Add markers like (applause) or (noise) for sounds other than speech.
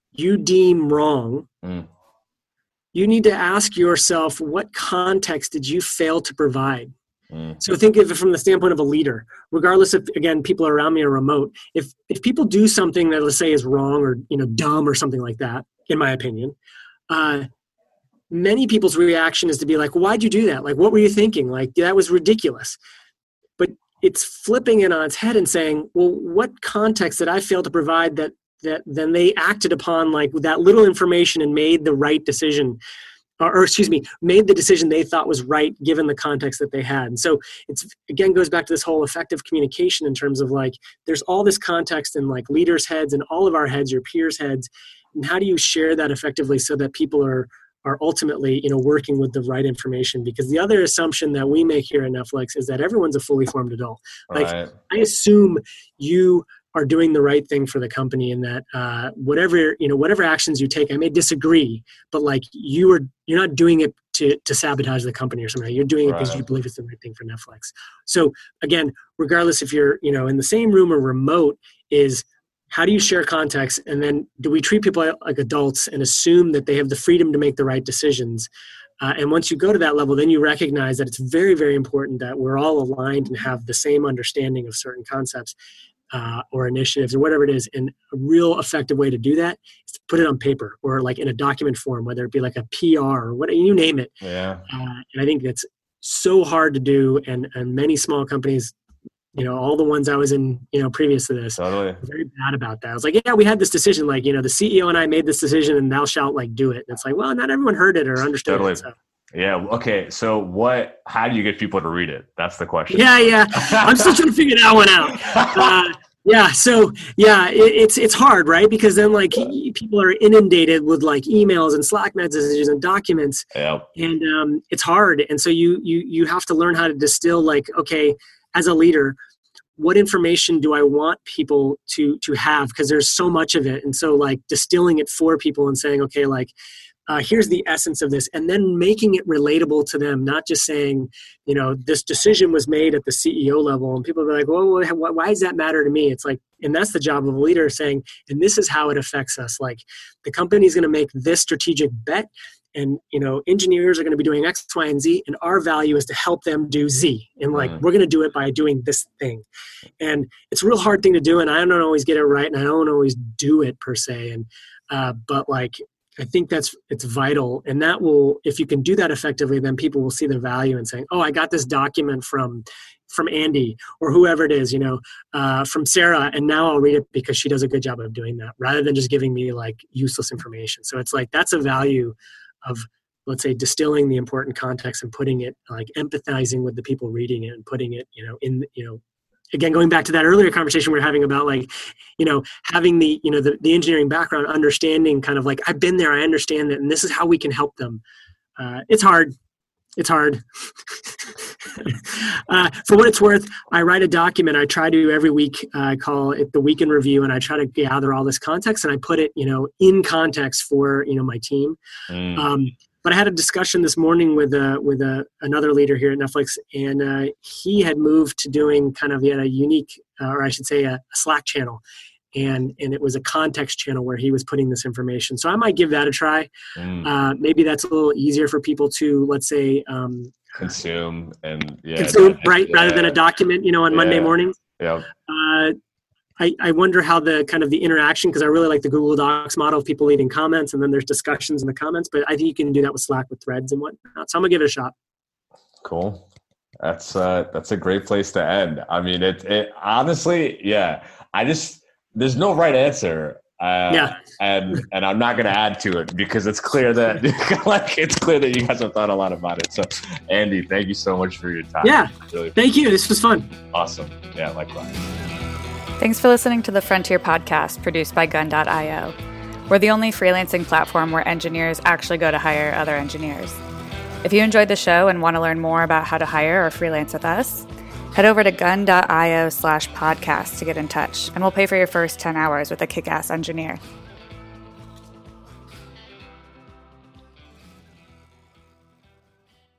you deem wrong, mm. you need to ask yourself what context did you fail to provide? Mm. So think of it from the standpoint of a leader, regardless if again people around me are remote. If if people do something that let's say is wrong or you know dumb or something like that, in my opinion, uh, many people's reaction is to be like, "Why'd you do that? Like, what were you thinking? Like that was ridiculous." But it's flipping it on its head and saying, "Well, what context did I fail to provide that that then they acted upon like that little information and made the right decision or, or, excuse me made the decision they thought was right given the context that they had. And so it's again goes back to this whole effective communication in terms of like there's all this context in like leaders heads and all of our heads your peers heads and how do you share that effectively so that people are are ultimately you know working with the right information? Because the other assumption that we make here at netflix is that everyone's a fully formed adult. Like right. i assume you are doing the right thing for the company and that uh, whatever you know whatever actions you take i may disagree but like you are you're not doing it to to sabotage the company or something. You're doing it because you believe it's the right thing for Netflix. So again, regardless if you're you know in the same room or remote, is how do you share context and then do we treat people like adults and assume that they have the freedom to make the right decisions uh, and once you go to that level then you recognize that it's very very important that we're all aligned and have the same understanding of certain concepts uh, or initiatives or whatever it is and a real effective way to do that is to put it on paper or like in a document form whether it be like a pr or what you name it Yeah. uh, and I think that's so hard to do. And and many small companies, you know, all the ones I was in, you know, previous to this, Totally. very bad about that. I was like, yeah, we had this decision. Like, you know, the CEO and I made this decision, and thou shalt like do it. And it's like, well, not everyone heard it or understood Totally. it. So. Yeah. Okay. So what? How do you get people to read it? That's the question. Yeah, yeah. I'm still trying to figure that one out. (laughs) Uh, yeah, so yeah, it, it's it's hard, right? Because then like people are inundated with like emails and Slack messages and documents, yeah. and um, it's hard and so you you you have to learn how to distill like okay as a leader what information do i want people to to have because there's so much of it and so like distilling it for people and saying okay like uh, here's the essence of this and then making it relatable to them not just saying you know this decision was made at the ceo level and people are like well wh- wh- why does that matter to me? It's like and that's the job of a leader saying and this is how it affects us. Like the company is going to make this strategic bet and you know engineers are going to be doing x y and z and our value is to help them do z and like Mhm. we're going to do it by doing this thing. And it's a real hard thing to do and i don't always get it right and i don't always do it per se and uh, but like i think that's it's vital. And that will if you can do that effectively then people will see the value in saying oh i got this document from from andy or whoever it is you know uh, from sarah and now i'll read it because she does a good job of doing that rather than just giving me like useless information. So it's like that's a value of let's say distilling the important context and putting it like empathizing with the people reading it and putting it you know in you know again going back to that earlier conversation we are having about like you know having the you know the, the engineering background understanding kind of like i've been there i understand it and this is how we can help them. Uh, it's hard. It's hard. (laughs) Uh, for what it's worth i write a document i try to every week uh, i call it the week in review and i try to gather all this context and i put it you know in context for you know my team. Mm. um, but I had a discussion this morning with uh, with uh, another leader here at Netflix, and uh, he had moved to doing kind of had a unique, uh, or I should say, a, a Slack channel, and and it was a context channel where he was putting this information. So I might give that a try. Mm. Uh, maybe that's a little easier for people to, let's say, um, Consume and yeah. consume yeah, right rather than a document, you know, on Monday morning. Yeah. I, I wonder how the kind of the interaction because I really like the Google Docs model of people leaving comments and then there's discussions in the comments. But I think you can do that with Slack with threads and whatnot. So I'm gonna give it a shot. Cool. That's uh that's a great place to end. I mean it it honestly, yeah. I just there's no right answer. Uh, Yeah. and and I'm not gonna add to it because it's clear that (laughs) like it's clear that you guys have thought a lot about it. So Andy, thank you so much for your time. Yeah. Really Thank you. This was fun. awesome. Yeah, likewise. Thanks for listening to the Frontier podcast produced by Gun.io. We're the only freelancing platform where engineers actually go to hire other engineers. If you enjoyed the show and want to learn more about how to hire or freelance with us, head over to gun.io slash podcast to get in touch, and we'll pay for your first 10 hours with a kick ass engineer.